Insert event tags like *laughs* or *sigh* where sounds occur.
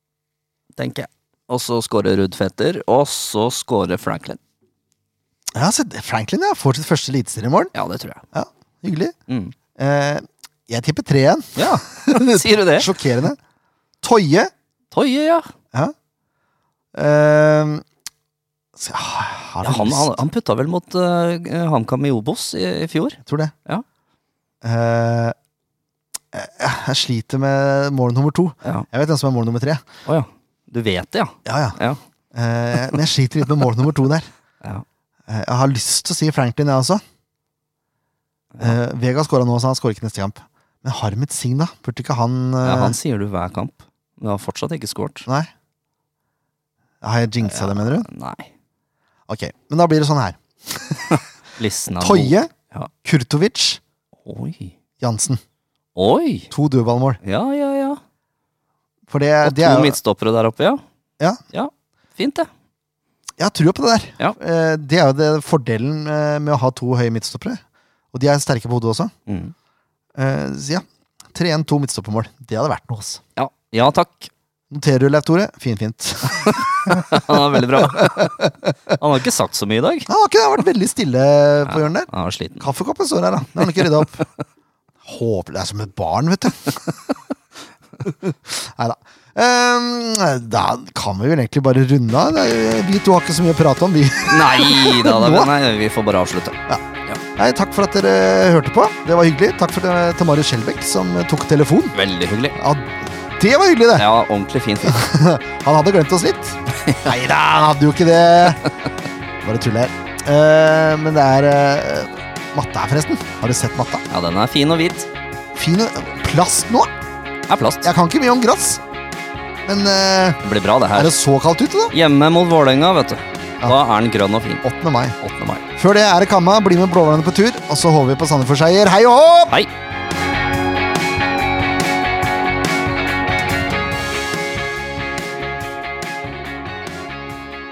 Tenker jeg. Og så scorer Ruud Fetter, og så scorer Franklin. Ja, så Franklin ja, får sitt første eliteseriemål. Ja, det tror jeg. Ja, hyggelig. Mm. Eh, jeg tipper 3-1. Ja, *laughs* sier du det? *laughs* Sjokkerende. Toye. Toye, ja. Ja. Eh, så, har ja han, han, han putta vel mot uh, HamKam i Obos i, i fjor. Jeg tror det. Ja. Uh, jeg, jeg sliter med mål nummer to. Ja. Jeg vet hvem som er mål nummer tre. Oh, ja. Du vet det, ja. Ja, ja. Ja. Eh, men jeg sliter litt med mål nummer to der. *laughs* ja. Eh, jeg har lyst til å si Franklin, jeg også. Uh, Vega skåra nå, så han skårer ikke neste kamp. Men Harmet Singh, da? Burde ikke han, eh, ja. Han sier du hver kamp. Du har fortsatt ikke skåret. Nei? Har jeg jinxa det, mener du? Nei. Ok, men da blir det sånn her. *laughs* Listen er Toje, Ja. Kurtovic. Oi. Jansen. Oi! To dødballmål. Ja, ja, ja. For det, Og det to er midtstoppere der oppe, ja. Ja. Ja, Fint, det. Jeg har trua på det der. Ja. Eh, Det er jo det fordelen eh, med å ha to høye midtstoppere. Og de er sterke på hodet også. Mm. Eh, Så ja, 3-1, to midtstoppermål. Det hadde vært noe. ass. Ja. ja takk. Noterer du, Leif Tore? Fint, fint. *laughs* Han er veldig bra. *laughs* Han har ikke sagt så mye i dag. Han har ikke det, har vært veldig stille på hjørnet der. Han var sliten. Kaffekoppen står her, da. Den har han ikke rydda opp. *laughs* Håper det er som et barn, vet du. Nei da. da kan vi vel egentlig bare runde av. Vi to har ikke så mye å prate om, vi. Nei da, da nei, vi får bare avslutte. Nei, takk for at dere hørte på. Det var hyggelig. Takk for det, til Marius Skjelbæk, som tok telefon. Veldig hyggelig. Ja, det var hyggelig, det. Ja, ordentlig fint. *laughs* Han hadde glemt oss litt. *laughs* Nei da, han hadde jo ikke det. Bare tull her. Eh, men det er uh, matta her, forresten. Har du sett matta? Ja, den er fin og hvit. Fin og- plast nå. Er plast. Jeg kan ikke mye om gress. Men uh, Det blir bra, det her. er det så kaldt ute, da? Hjemme mot Vålerenga, vet du. Ja. Da er den grønn og fin. 8. mai. 8. mai. Før det er det kamma. Bli med blåhvalene på tur, og så håper vi på Sandefjord-seier. Hei og håp! Hei!